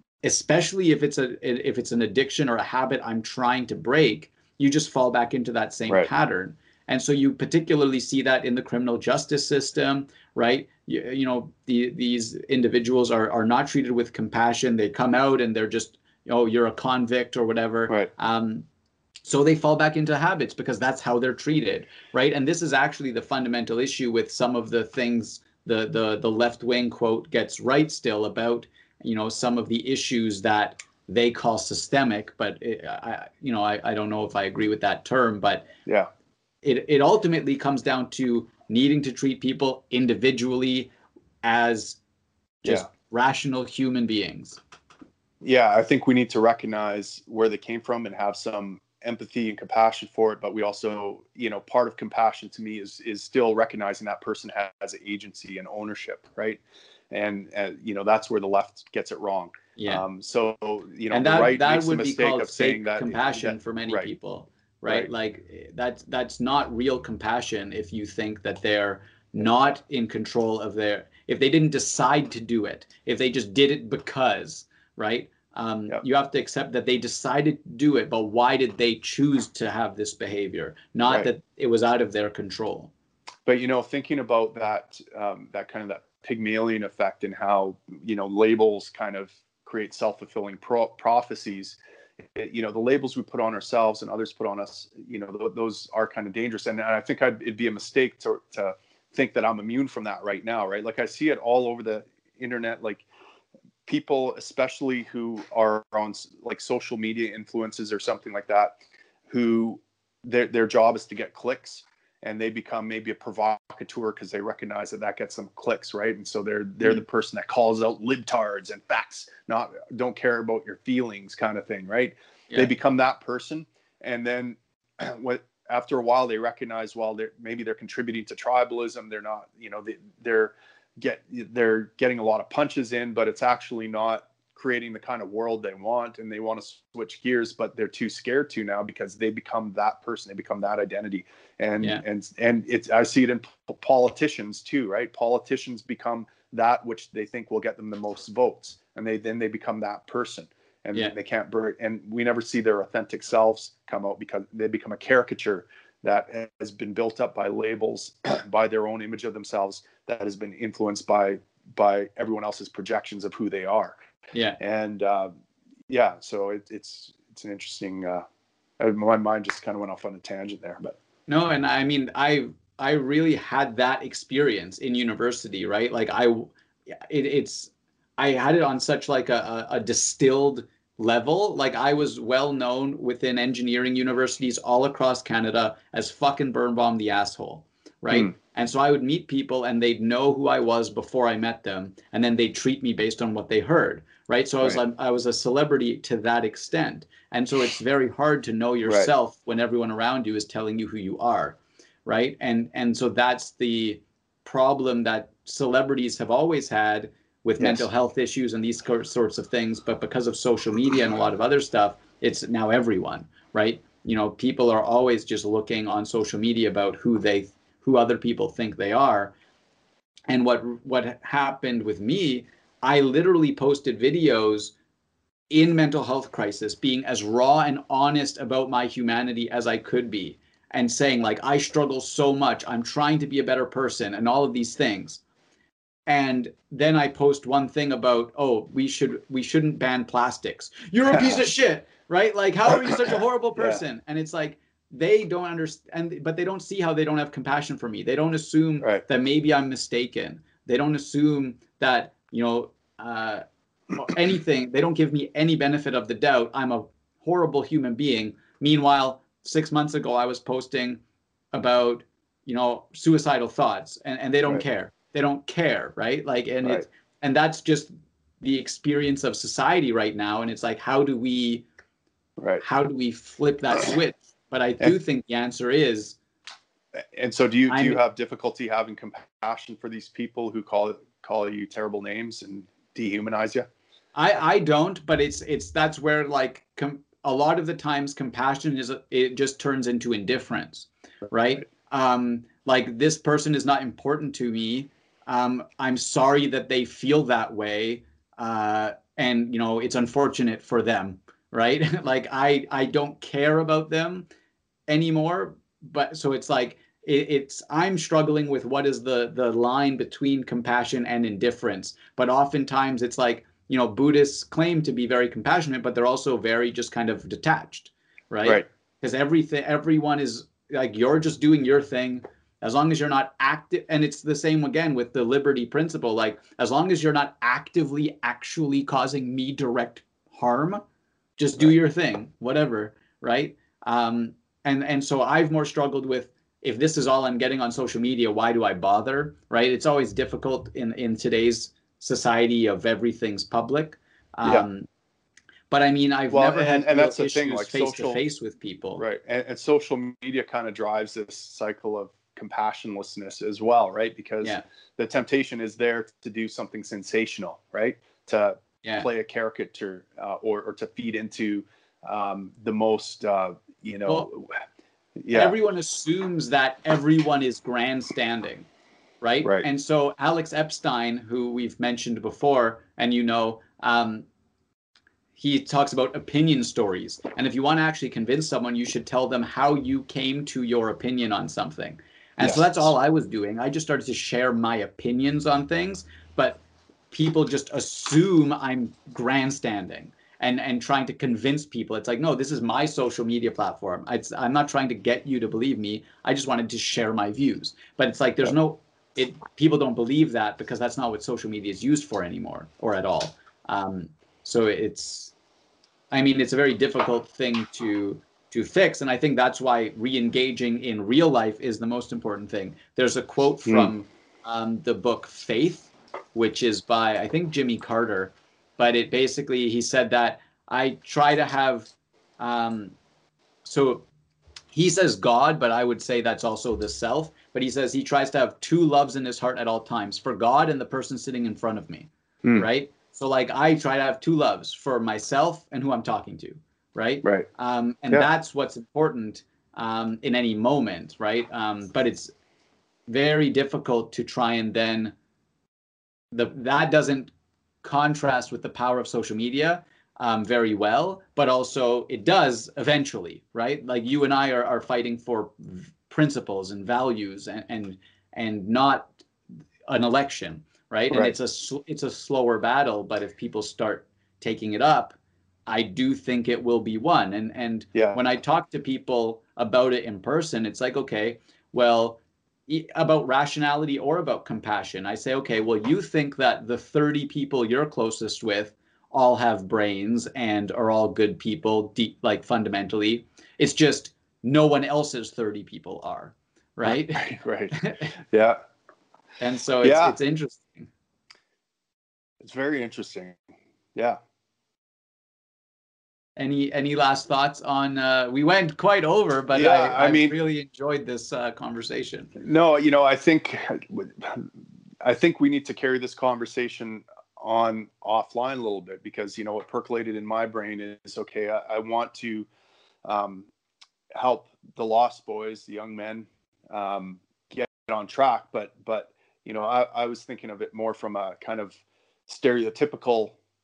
especially if it's a if it's an addiction or a habit I'm trying to break, you just fall back into that same right. pattern and so you particularly see that in the criminal justice system, right? You, you know, the, these individuals are, are not treated with compassion. They come out and they're just, oh, you're a convict or whatever. Right. Um, so they fall back into habits because that's how they're treated, right? And this is actually the fundamental issue with some of the things the the the left wing quote gets right still about, you know, some of the issues that they call systemic, but it, I, you know, I, I don't know if I agree with that term, but yeah, it, it ultimately comes down to needing to treat people individually as just yeah. rational human beings. Yeah, I think we need to recognize where they came from and have some empathy and compassion for it. But we also, you know, part of compassion to me is is still recognizing that person has agency and ownership, right? And, and you know that's where the left gets it wrong. Yeah. Um, so you know, and that, right that would be called of saying that compassion that, for many right. people right? right? Like that's that's not real compassion if you think that they're not in control of their if they didn't decide to do it, if they just did it because, right? Um, yep. You have to accept that they decided to do it, but why did they choose to have this behavior? Not right. that it was out of their control. But you know, thinking about that, um, that kind of that Pygmalion effect and how you know labels kind of create self-fulfilling pro- prophecies it, you know the labels we put on ourselves and others put on us you know th- those are kind of dangerous. And, and i think I'd, it'd be a mistake to, to think that i'm immune from that right now right? Like i see it all over the internet like people especially who are on like social media influences or something like that who their, their job is to get clicks and they become maybe a provocateur because they recognize that that gets them clicks, right? And so they're they're mm-hmm. the person that calls out libtards and facts, not don't care about your feelings, kind of thing, right? Yeah. They become that person, and then what? After a while, they recognize well, they're maybe they're contributing to tribalism. They're not, you know, they, they're get they're getting a lot of punches in, but it's actually not creating the kind of world they want and they want to switch gears but they're too scared to now because they become that person they become that identity and yeah. and and it's i see it in politicians too right politicians become that which they think will get them the most votes and they then they become that person and yeah. they can't and we never see their authentic selves come out because they become a caricature that has been built up by labels by their own image of themselves that has been influenced by by everyone else's projections of who they are yeah. And uh, yeah, so it, it's it's an interesting. Uh, my mind just kind of went off on a tangent there, but no, and I mean, I I really had that experience in university, right? Like I, it, it's I had it on such like a, a distilled level. Like I was well known within engineering universities all across Canada as fucking Birnbaum the asshole, right? Mm. And so I would meet people and they'd know who I was before I met them, and then they'd treat me based on what they heard right? So I was right. I was a celebrity to that extent, and so it's very hard to know yourself right. when everyone around you is telling you who you are, right? And and so that's the problem that celebrities have always had with yes. mental health issues and these sorts of things, but because of social media and a lot of other stuff, it's now everyone, right? You know, people are always just looking on social media about who they who other people think they are. And what what happened with me i literally posted videos in mental health crisis being as raw and honest about my humanity as i could be and saying like i struggle so much. I'm trying to be a better person and all of these things. And then i post one thing about oh we should we shouldn't ban plastics. You're a piece of shit right? Like how are you such a horrible person. Yeah. and it's like they don't understand but they don't see how they don't have compassion for me. They don't assume right. that maybe i'm mistaken. They don't assume that you know uh, anything they don't give me any benefit of the doubt. I'm a horrible human being. Meanwhile six months ago i was posting about you know suicidal thoughts and, and they don't right. care. They don't care right? Like and right. it's and that's just the experience of society right now and it's like how do we right. how do we flip that switch but I do and, think the answer is. And so, do you do you have difficulty having compassion for these people who call call you terrible names and dehumanize you? I I don't, but it's it's that's where like com- a lot of the times compassion is it just turns into indifference, right? right? Um, like this person is not important to me. Um, I'm sorry that they feel that way, uh, and you know it's unfortunate for them right? like I I don't care about them anymore. But so it's like it, it's I'm struggling with what is the the line between compassion and indifference. But oftentimes it's like you know Buddhists claim to be very compassionate, but they're also very just kind of detached, right? Right. Because everything everyone is like you're just doing your thing as long as you're not active and it's the same again with the liberty principle like as long as you're not actively actually causing me direct harm just do right. your thing whatever right um, and and so i've more struggled with if this is all i'm getting on social media why do i bother right it's always difficult in in today's society of everything's public um, yeah. but i mean i've well, never and, had and that's the thing like face social, to face with people right and, and social media kind of drives this cycle of compassionlessness as well right because yeah. the temptation is there to do something sensational right to yeah. play a caricature uh, or, or to feed into um, the most, uh, you know, well, yeah. Everyone assumes that everyone is grandstanding, right? Right. And so Alex Epstein, who we've mentioned before, and you know, um, he talks about opinion stories. And if you want to actually convince someone, you should tell them how you came to your opinion on something. And yes. so that's all I was doing. I just started to share my opinions on things, but people just assume I'm grandstanding and and trying to convince people. It's like, no, this is my social media platform. It's, I'm not trying to get you to believe me. I just wanted to share my views. But it's like there's no it. People don't believe that because that's not what social media is used for anymore or at all. Um, so it's, I mean, it's a very difficult thing to to fix, and I think that's why re-engaging in real life is the most important thing. There's a quote hmm. from mm. um, the book Faith which is by I think Jimmy Carter, but it basically he said that I try to have um, so he says God, but I would say that's also the self. But he says he tries to have two loves in his heart at all times for God and the person sitting in front of me, mm. right? So like I try to have two loves for myself and who I'm talking to, right? Right. Um, and yeah. that's what's important um, in any moment, right? Um, but it's very difficult to try and then the that doesn't contrast with the power of social media um, very well, but also it does eventually, right? Like you and I are, are fighting for principles and values and, and and not an election, right? right? And it's a it's a slower battle, but if people start taking it up, I do think it will be won. And and yeah. when I talk to people about it in person, it's like, okay, well, about rationality or about compassion. I say, okay, well, you think that the 30 people you're closest with all have brains and are all good people, deep, like fundamentally. It's just no one else's 30 people are, right? Right. right. yeah. and so it's, yeah. it's interesting. It's very interesting. Yeah any any last thoughts on uh, we went quite over but yeah, I, I, I mean really enjoyed this uh, conversation. No you know i think i think we need to carry this conversation on offline a little bit because you know what percolated in my brain is okay i, I want to um, help the lost boys the young men um, get on track but but you know, I, I was thinking of it more from a kind of stereotypical